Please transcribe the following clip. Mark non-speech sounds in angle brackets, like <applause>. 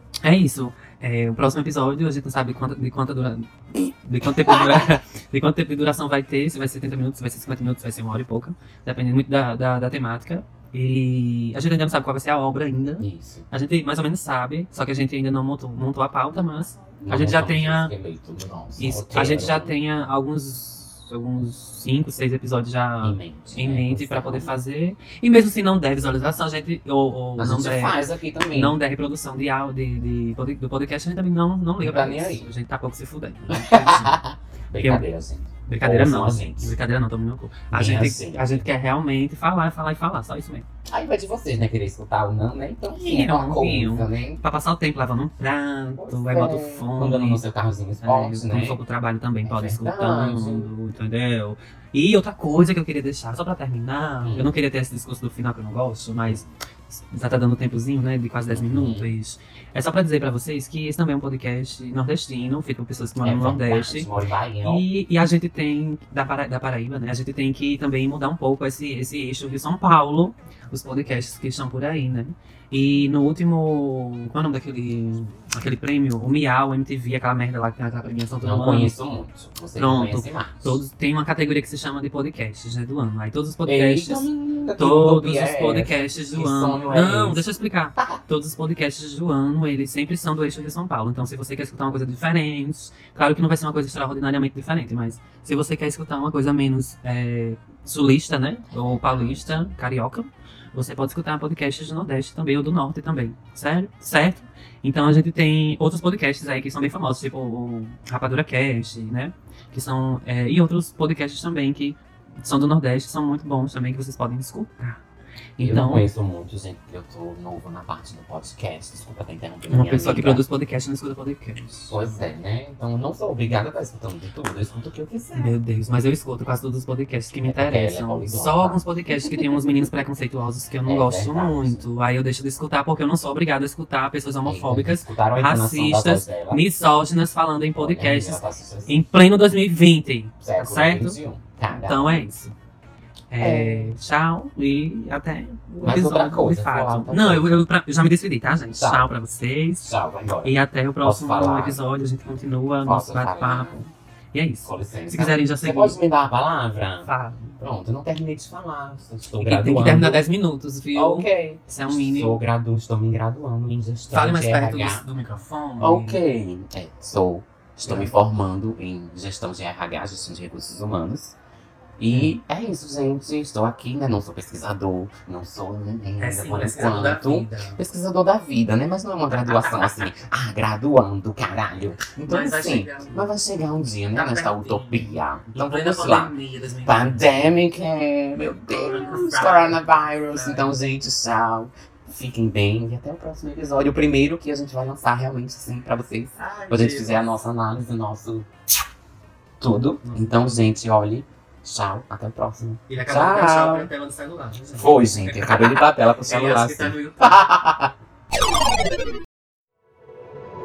é isso. É, o próximo episódio, a gente não sabe quanta- de, quanta dura... de, quanto tempo dura... <laughs> de quanto tempo de duração vai ter, se vai ser 70 minutos, se vai ser 50 minutos, se vai ser uma hora e pouca. Dependendo muito da, da, da temática. E a gente ainda não sabe qual vai ser a obra ainda. Isso. A gente mais ou menos sabe, só que a gente ainda não montou, montou a pauta, mas A gente já tem a- isso, a gente já tenha alguns, alguns 5, 6 episódios já em mente. em né? mente pra Então, poder fazer. E mesmo se não der visualização, a gente. Ou, ou A não, gente der, faz aqui também. não der reprodução de áudio de, de pod- do podcast, a gente também não, não liga Tá pra nem isso. aí. A gente tá pouco se <laughs> fudendo. Brincadeira, gente. Brincadeira Ouçam não, a gente. gente. Brincadeira não, tome no cu. A Nem gente, assim. a gente quer realmente falar, falar e falar, só isso mesmo. Aí vai de vocês, né? Querer escutar ou não, né? Então, sim, é Não, uma não. coisa, né? Pra passar o tempo lavando um prato, vai Pois é. bota Andando fome. no seu carrozinho É, esporte, Quando né? for pro trabalho também, É pode ir verdade. escutando, entendeu? E outra coisa que eu queria deixar, só pra terminar, Hum. eu não queria ter esse discurso do final que eu não gosto, mas já tá dando um tempozinho, né, de quase 10 Uhum. minutos. É só pra dizer pra vocês que esse também é um podcast nordestino, feito por pessoas que moram É no verdade, Nordeste. moro em Bahia, né? ó. E, e a gente tem, da, Para- da Paraíba, né? A gente tem que também mudar um pouco esse, esse eixo de São Paulo, os podcasts que estão por aí, né? E no último. Qual é o nome daquele. Aquele prêmio? O Miau, MTV, aquela merda lá que tem aquela premiação todo Não ano. conheço muito. Vocês Pronto. não conhecem mais. Todos, tem uma categoria que se chama de podcasts, né? Do ano. Aí todos os podcasts. Eita, menina, que Todos bobeira é os essa? podcasts do Que ano. sono é Não, esse? deixa eu explicar. <laughs> Todos os podcasts do ano, eles sempre são do eixo de São Paulo. Então, se você quer escutar uma coisa diferente, claro que não vai ser uma coisa extraordinariamente diferente, mas se você quer escutar uma coisa menos é, sulista, né? Ou paulista, carioca, você pode escutar podcasts do Nordeste também, ou do Norte também. Sério? Certo? Então a gente tem outros podcasts aí que são bem famosos, tipo o Rapadura Cast, né? Que são. é, e outros podcasts também que são do Nordeste, são muito bons também, que vocês podem escutar. Eu não Então, conheço muito, gente, porque eu tô novo na parte do podcast. Desculpa até interromper. uma minha pessoa que amiga. produz podcast não escuta podcast. Pois é, né? Então eu não sou obrigada a estar escutando de tudo, eu escuto o que eu quiser. Meu Deus, mas eu escuto quase todos os podcasts que me É porque ela é interessam. poliglota. Só alguns podcasts que tem uns meninos preconceituosos que eu não É gosto verdade. É muito. Aí eu deixo de escutar porque eu não sou obrigada a escutar pessoas homofóbicas, Escutaram a entonação da racistas, voz dela? misóginas falando em Olha, podcasts ela tá sucessiva. em pleno 2020. Século certo? 21. Tá, Então é isso. É, Tchau e até o Mais outra episódio coisa, de falar fato. outra Não, eu, coisa. eu pra- eu já me decidi, tá, gente? Tá. Tchau pra vocês. Tchau, vai embora. E até o próximo falar? episódio. A gente continua Posso nosso bate-papo. falar? E é isso. Com licença. Se quiserem já Você seguir. pode me dar a palavra? Fala. Pronto, eu não terminei de falar. só Estou E Tá. graduando. tem que terminar 10 minutos, viu? Ok. Isso é um mini. Sou gradu... Estou me graduando em gestão Fale mais de perto RH. do, do microfone. Ok. É, sou. Estou me formando em gestão de RH, gestão de recursos humanos. Hum. E é isso, gente. Estou aqui, né? Não sou pesquisador, não sou né, ainda É sim, por pesquisador da enquanto. vida. Pesquisador da vida, né? Mas não é <laughs> uma graduação assim, ah, graduando, caralho. Então, Mas vai assim, chegar. mas vai chegar um dia, né? Tá nesta pertinho. utopia. Então Em plena vamos lá. pandemia, 2020. Pandemic, é, meu Deus, coronavírus. Então, gente, tchau. Fiquem bem e até o próximo episódio. O primeiro que a gente vai lançar realmente, assim, pra vocês. Ai, Quando a gente Deus. fizer a nossa análise, nosso tudo. Então, gente, olhe. Tchau, até o próximo. Ele acabou de Tchau. baixar a tela do celular. né, gente? Foi, gente. Acabei de dar tela com o <laughs> Ele celular. acha que tá Assim. no YouTube.